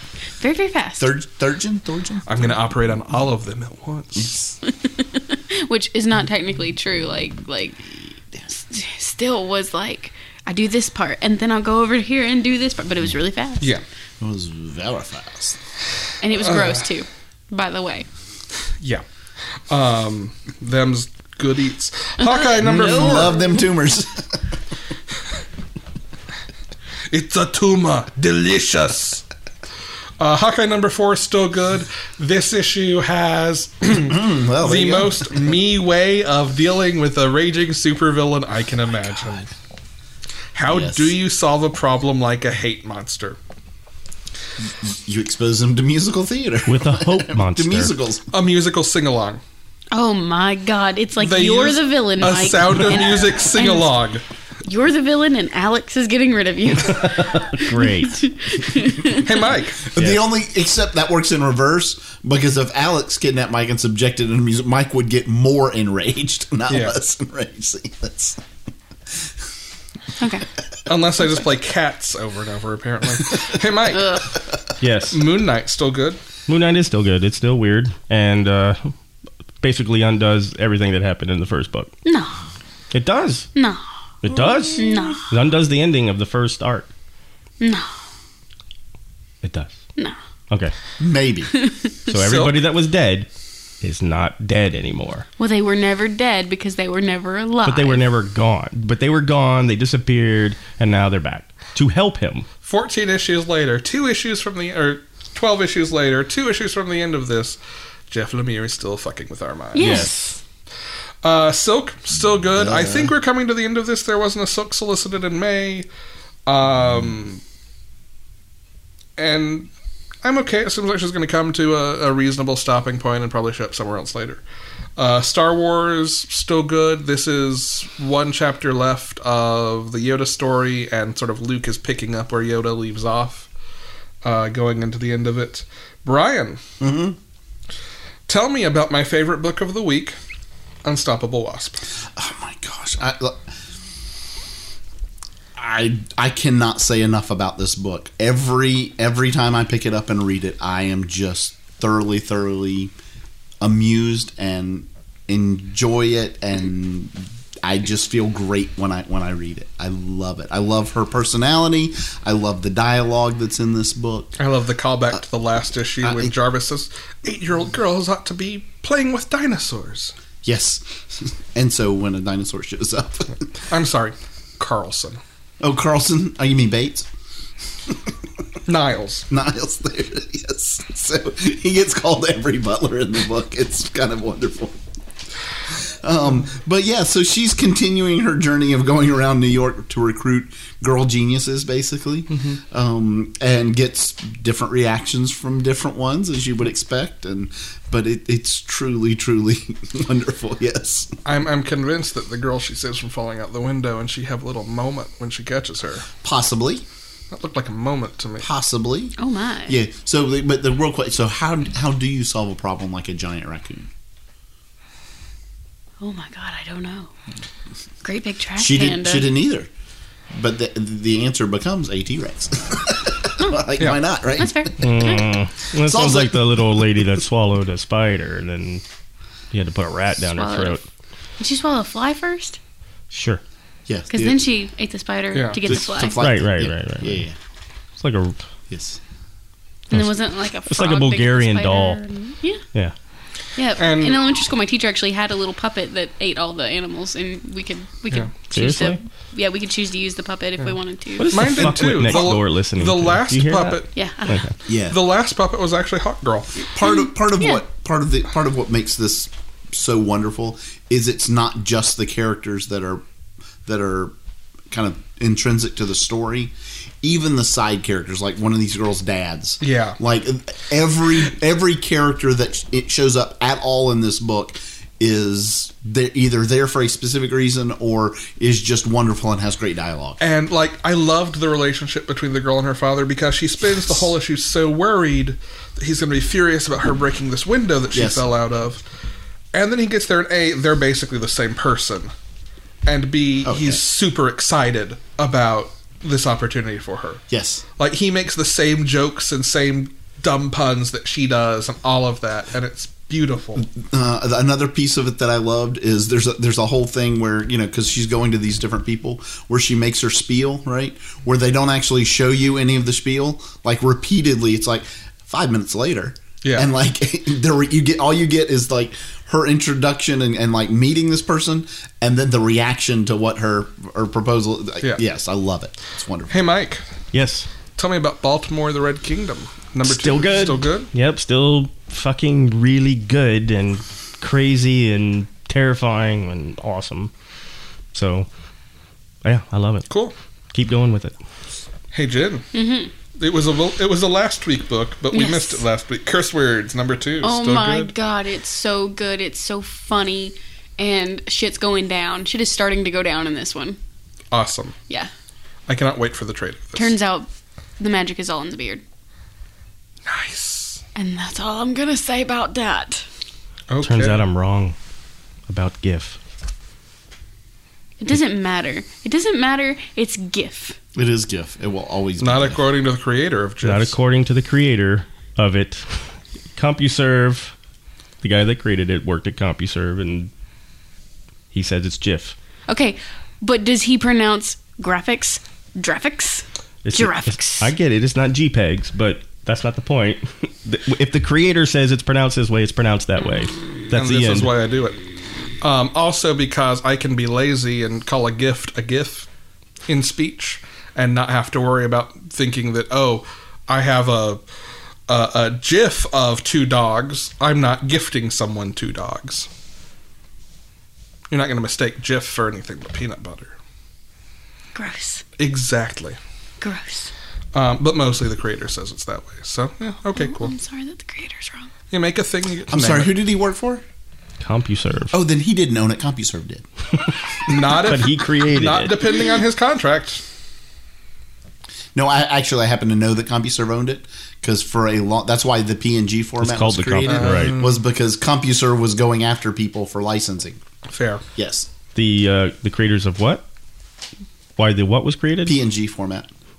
Very, very fast. third, thorgen, thorgen. I'm going to operate on all of them at once. Which is not technically true. Like, like, s- still was like, I do this part, and then I'll go over here and do this part. But it was really fast. Yeah. It was very fast. And it was gross, too, by the way. Yeah. Um, them's good eats. Hawkeye number four. Uh-huh. Love them tumors. It's a tumor. Delicious. Uh, Hawkeye number four is still good. This issue has well, Oh, there the you go. most me way of dealing with a raging supervillain I can imagine. How Oh, Yes. do you solve a problem like a hate monster? you expose them to musical theater With a hope monster. to musicals. A musical sing along. Oh my god. It's like you're the villain, A Mike. sound of and music sing along. You're the villain, and Alex is getting rid of you. Great. Hey, Mike. The only except that works in reverse because if Alex kidnapped Mike and subjected him to music, Mike would get more enraged, not Yeah. less enraged. See, that's- okay. Unless I just play cats over and over, apparently. hey, Mike. Yes. Moon Knight's still good. Moon Knight is still good. It's still weird. And uh, basically undoes everything that happened in the first book. No, It does. no, It does. no, It undoes the ending of the first arc. no, It does. no. Okay. maybe So everybody that was dead is not dead anymore. Well, they were never dead because they were never alive. But they were never gone. But they were gone. They disappeared, and now they're back to help him. 14 issues later, two issues from the, or 12 issues later, two issues from the end of this, Jeff Lemire is still fucking with our minds. Yes. Uh, Silk, still good. I think we're coming to the end of this. There wasn't a Silk solicited in May. Um, and I'm okay. It seems like she's going to come to a, a reasonable stopping point and probably show up somewhere else later. Uh, Star Wars, still good. This is one chapter left of the Yoda story, and sort of Luke is picking up where Yoda leaves off, uh, going into the end of it. Brian, tell me about my favorite book of the week. Unstoppable Wasp. oh my gosh I, look, I i cannot say enough about this book every every time i pick it up and read it i am just thoroughly thoroughly amused and enjoy it and I just feel great when I when I read it. I love it. I love her personality. I love the dialogue that's in this book. I love the callback to the last issue uh, when it- Jarvis says, eight year old girls ought to be playing with dinosaurs. Yes. And so when a dinosaur shows up. I'm sorry, Carlson. oh, Carlson, oh, you mean Bates? Niles. Niles there. Yes. So he gets called every butler in the book. It's kind of wonderful. Um, but yeah, so she's continuing her journey of going around New York to recruit girl geniuses, basically, um, and gets different reactions from different ones as you would expect. And but it, it's truly, truly wonderful. Yes, I'm, I'm convinced that the girl she saves from falling out the window and she have a little moment when she catches her. possibly, That looked like a moment to me. possibly. Oh my. Yeah. So, the- but the real question. So, how how do you solve a problem like a giant raccoon? Oh my god, I don't know. Great big trash She didn't. panda. She didn't either. But the the answer becomes a T Rex. like Yeah. why not? Right. That's fair. Mm. That sounds also- like the little lady that swallowed a spider, and then you had to put a rat down her Swallowed a throat. Did she swallow a fly first? Sure. Yes. Because the- then she ate the spider Yeah. to get just the fly. to fly Right, through. right, Yeah. right, right, Yeah, yeah. It's like a Yes. And there wasn't like a. It's frog like a big as Bulgarian spider. doll. And- Yeah, yeah. yeah. And- in elementary school, my teacher actually had a little puppet that ate all the animals, and we could we could Yeah. choose to. Seriously? Yeah, we could choose to use the puppet if we wanted to. What is Mine the did fuckwit too. next the, door listening? the to? Do you last hear that? puppet. yeah, I don't know. Yeah. The last puppet was actually Hot Girl. part of part of Yeah. what part of the part of what makes this so wonderful is it's not just the characters that are that are kind of intrinsic to the story even the side characters like one of these girls dads Yeah. like every every character that sh- it shows up at all in this book is they're either there for a specific reason or is just wonderful and has great dialogue And like I loved the relationship between the girl and her father because she spends the whole issue so worried that he's going to be furious about her breaking this window that she Yes. fell out of. And then he gets there and A, they're basically the same person. And B, Oh, he's yeah. super excited about this opportunity for her. yes Like he makes the same jokes and same dumb puns that she does and all of that and it's beautiful. Mm-hmm. uh, another piece of it that I loved is there's a, there's a whole thing where you know because she's going to these different people where she makes her spiel right where they don't actually show you any of the spiel like repeatedly it's like five minutes later Yeah. and like the re- you get all you get is like her introduction and, and like meeting this person and then the reaction to what her her proposal Yeah. yes I love it it's wonderful Hey Mike, Yes. tell me about Baltimore the Red Kingdom. Number Still two. good. Still good. Yep, still fucking really good and crazy and terrifying and awesome. So, yeah, I love it. Cool. Keep going with it. Hey Jen. Mm-hmm. It was a little- it was a last week book, but we Yes. missed it last week. Curse words number two. Oh still my good. god, it's so good. It's so funny, and shit's going down. Shit is starting to go down in this one. Awesome. Yeah. I cannot wait for the trade. Of this. Turns out the magic is all in the beard, nice. and that's all I'm gonna say about that. Okay. Turns out I'm wrong about GIF. It doesn't matter. It doesn't matter. It's GIF. it is GIF it will always not be GIF. according to the creator of Not GIFs. according to the creator of it. CompuServe, the guy that created it, worked at CompuServe and he says it's GIF. Okay, but does he pronounce graphics? Graphics? It's Giraffics. I get it. It's not JPEGs, but that's not the point. if the creator says it's pronounced this way, it's pronounced that way. That's and the this end. is why I do it. Um, also, because I can be lazy and call a gift a gif in speech, and not have to worry about thinking that oh, I have a a, a gif of two dogs. I'm not gifting someone two dogs. You're not going to mistake gif for anything but peanut butter. Gross. Exactly. Gross. Um, but mostly the creator says it's that way. So yeah, okay, cool. I'm sorry that the creator's wrong. You make a thing. You get to I'm name sorry it. who did he work for CompuServe. oh then he didn't own it CompuServe did Not if, But he created not it. depending on his contract. No, I actually I happen to know that CompuServe owned it because for a long that's why the PNG format was called the created Compu- right. was because CompuServe was going after people for licensing. Fair. Yes, the uh, the creators of what? Why the what was created? PNG format,